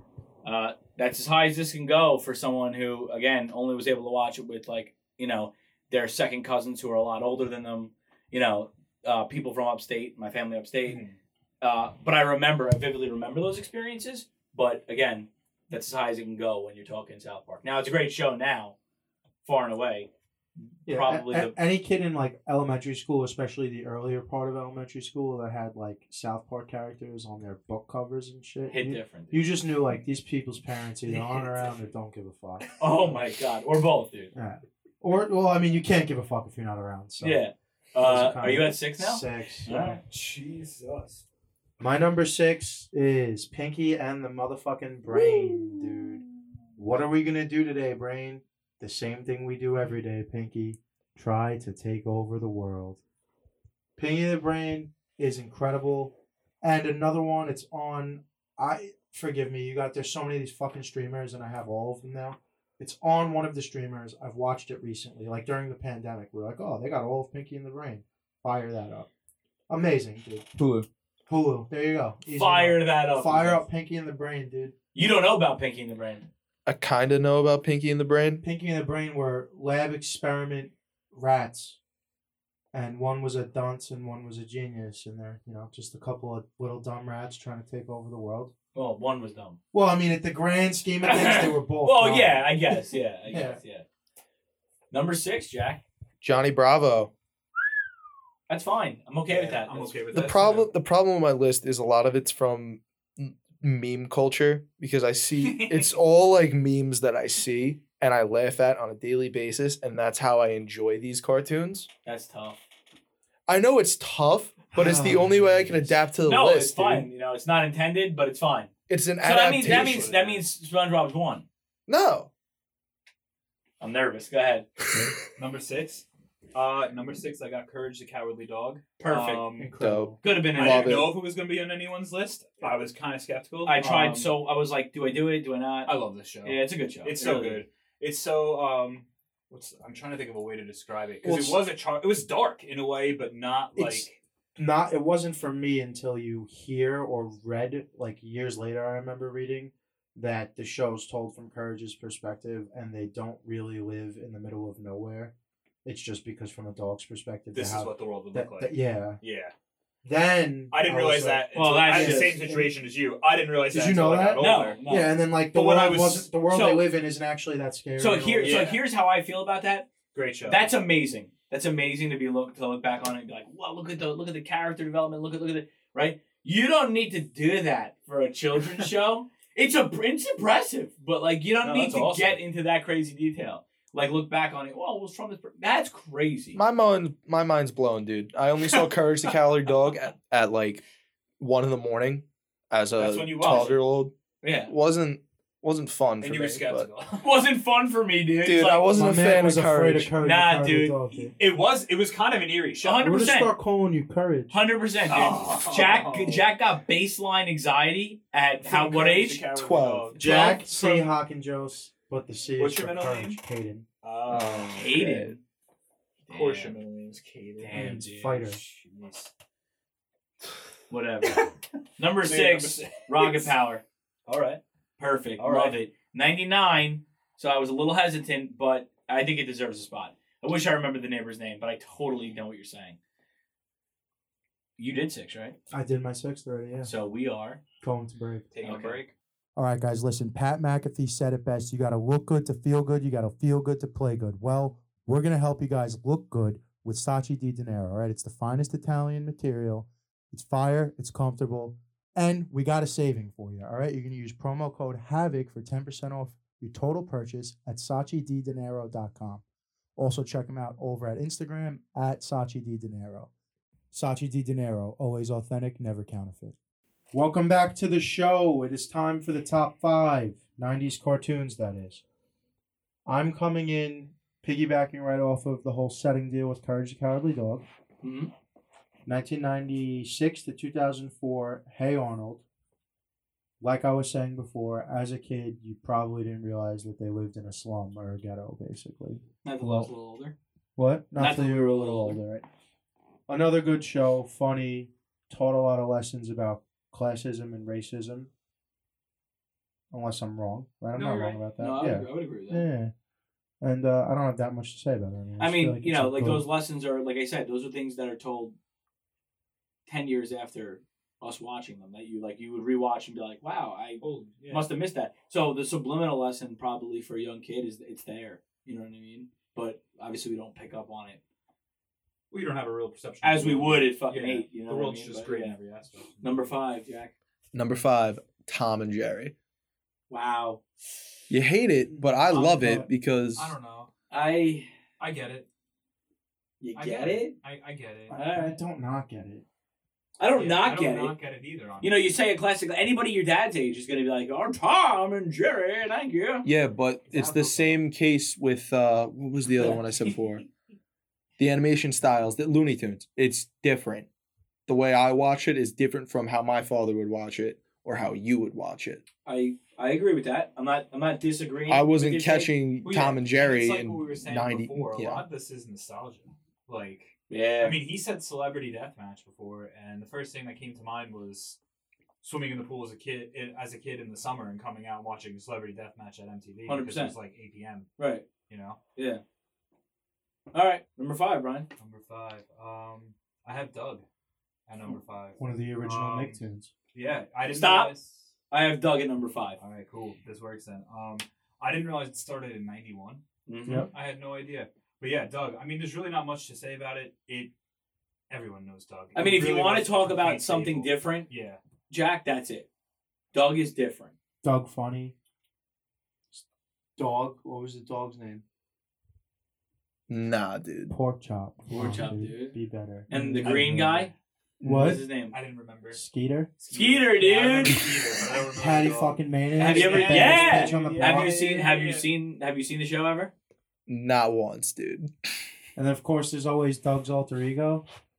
Uh, that's as high as this can go for someone who, again, only was able to watch it with like you know their second cousins who are a lot older than them. You know, uh, people from upstate, my family Mm-hmm. upstate. Uh, but I remember, I vividly remember those experiences. But again, that's as high as it can go when you're talking South Park. Now it's a great show now, far and away. Yeah, a- Probably a- the- any kid in like elementary school, especially the earlier part of elementary school, that had like South Park characters on their book covers and shit. Hit you, different. you just knew like these people's parents either Hit on or out different. or don't give a fuck. Oh my god, or both, dude. Or well, I mean, you can't give a fuck if you're not around. So Yeah. Uh, are you at six now? Six. All right. Jesus. My number six is Pinky and the motherfucking Brain, dude. What are we gonna do today, Brain? The same thing we do every day, Pinky. Try to take over the world. Pinky the Brain is incredible, and another one. It's on. I forgive me. You got there's so many of these fucking streamers, and I have all of them now. It's on one of the streamers. I've watched it recently, like during the pandemic. We're like, oh, they got all of Pinky and the Brain. Fire that up. Amazing, dude. Hulu. Hulu. There you go. Easy Fire enough. that up. Fire up Pinky and the Brain, dude. You don't know about Pinky and the Brain. I kind of know about Pinky and the Brain. Pinky and the Brain were lab experiment rats. And one was a dunce and one was a genius. And they're, you know, just a couple of little dumb rats trying to take over the world. Well, one was dumb. Well, I mean, at the grand scheme of things, they were both. Well, dumb. yeah, I guess. Yeah, I Yeah. guess. Yeah. Number six, Jack. Johnny Bravo. That's fine. I'm okay with that. I'm That's- okay with The that. problem the problem with my list is a lot of it's from m- meme culture because I see it's all like memes that I see and I laugh at on a daily basis and that's how I enjoy these cartoons. That's tough. I know it's tough, but it's the Oh, only way I can Jesus. adapt to the No, list. it's dude. fine. You know, it's not intended, but it's fine. It's an So that means adaptation. that means that means SpongeBob's one. no. I'm nervous. Go ahead. Number six. Uh, number six, I got Courage the Cowardly Dog. Perfect. Um, Incredible. Could have been in I Love didn't it. know if it was going to be on anyone's list. I was kind of skeptical. I tried Um, so I was like, do I do it? Do I not? I love this show. yeah, it's a good show. It's It so really is. good. It's so um. What's I'm trying to think of a way to describe it Well, because it's- it was a char- It was dark in a way, but not like. It's- Not, it wasn't for me until you hear or read, like years later, I remember reading that the show's told from Courage's perspective and they don't really live in the middle of nowhere. It's just because from a dog's perspective, they This is have- what the world would that, look like. that- yeah. yeah, Then I didn't was realize like- that. Well, Well, that's I had the just- same situation as you. I didn't realize Did that. you know until I got No, older. no. Yeah, and then like the But when world I was- wasn't the world so- they live in isn't actually that scary. So and all here, this. so Yeah. here's how I feel about that. great show. That's amazing. That's amazing to be look to look back on it and be like, wow, look at the look at the character development. Look at look at it. Right? You don't need to do that for a children's show. It's a it's impressive, but like you don't No, need that's to awesome. get into that crazy detail. Like look back on it. Well, it was from this. per-" That's crazy. My mind, my mind's blown, dude. I only saw Courage the Cowardly Dog at, at like one in the morning as That's a when you watched twelve it. year old. yeah, wasn't wasn't fun. For and you me, were but- skeptical. wasn't fun for me, dude. It's Dude, like, I wasn't My a man fan was of afraid Courage. of courage. Nah, and dude. Dog, dude. It was. It was kind of an eerie show. We're gonna 100%. start calling you courage. Hundred percent, dude. Oh. Jack Jack got baseline anxiety at how what Courage age? the Cowardly Twelve. Dog. Jack From- C. Hawkinjos, but the C What's is your for middle courage. name? Hayden. Oh, Hayden. Of course, your Damn. middle name is Caden. Damn, It's dude. fighter. Jeez. Whatever. Number Dude, number six, Rocket Power. All right. Perfect. All Love right. it. 99. So I was a little hesitant, but I think it deserves a spot. I wish I remembered the neighbor's name, but I totally know what you're saying. You did six, right? I did my sixth already. Yeah, So we are. going to break. Taking Okay. a break. All right, guys, listen. Pat McAfee said it best. You got to look good to feel good. You got to feel good to play good. Well, we're going to help you guys look good with Sachi Di Danero. All right, it's the finest Italian material. It's fire, it's comfortable, and we got a saving for you. All right, you're going to use promo code HAVOC for 10% off your total purchase at SachiDiDanero.com. Also, check them out over at Instagram at Sachi Di Danero. Sachi Di Danero, always authentic, never counterfeit. Welcome back to the show. It is time for the top five 90s cartoons, that is. I'm coming in, piggybacking right off of the whole setting deal with Courage the Cowardly Dog. Mhm. 1996 to 2004, Hey Arnold. Like I was saying before, as a kid, you probably didn't realize that they lived in a slum or a ghetto, basically. Not Well- little older. What? Not, Not till you till we were a were little older. older, right? Another good show, funny, taught a lot of lessons about classism and racism. Unless I'm wrong, right? I'm No, not you're wrong right. about that. No, I uh, would, yeah, agree- I would agree with that. yeah. And uh, I don't have that much to say about it. anymore. I just mean, feel you it's know, a like good- those lessons are, like I said, those are things that are told ten years after us watching them. That you like, you would rewatch and be like, "Wow, I Oh, yeah. must have missed that." So the subliminal lesson, probably for a young kid, is it's there. You know what I mean? But obviously, we don't pick up on it we don't have a real perception. as we would It at fucking eight. You know, the what I world's mean? just But, great in yeah. every aspect. Number five, Jack. Number five, Tom and Jerry. Wow, You hate it, but I Tom love and it Jerry. because I don't know. I I get it. you I get it. I, I get it. All I right. don't not get it. I don't Yeah, not I get it. Not get it either. You know, you say a classic. Anybody your dad's age is going to be like, "Oh, Tom and Jerry, thank you." Yeah, but It's it's not the football. same case with uh what was the other one I said before? the animation styles, the Looney Tunes. It's different. The way I watch it is different from how my father would watch it or how you would watch it. I I agree with that. I'm not I'm not disagreeing. I with wasn't your take. catching Well, yeah, Tom and Jerry it's like in what we were saying 90 before. A lot yeah. of this is nostalgia. Like, Yeah. I mean, he said celebrity deathmatch before, and the first thing that came to mind was swimming in the pool as a kid, in- as a kid in the summer, and coming out and watching celebrity deathmatch at MTV because 100%. it was like 8 p.m. right. You know. Yeah. All right. Number five, Ryan. Number five. Um, I have Doug at number five. One of the original Um, Nick tunes. Yeah, I didn't Stop. realize. I have Doug at number 5 All right, cool. This works then. Um, I didn't realize it started in '91. Mm-hmm. Yep. I had no idea. But yeah, Doug. I mean, there's really not much to say about it. It everyone knows Doug. I mean, It if really you want to was a talk about complete something staple. different, yeah, Jack, that's it. Doug is different. Dog funny. Dog. What was the dog's name? Nah, dude. Pork chop. Pork Oh, chop, dude. Be better. And Mm-hmm. the green guy. What? What's his name? I didn't remember. Skeeter. Skeeter, Yeah, I remember dude. Skeeter, but I don't remember Patty Doug. fucking mayonnaise. Oh, Have you ever- baddest Yeah! bitch on the Yeah. Have block. you seen Have you Yeah. seen Have you seen the show ever? Not once, dude. And then, of course, there's always Doug's alter ego,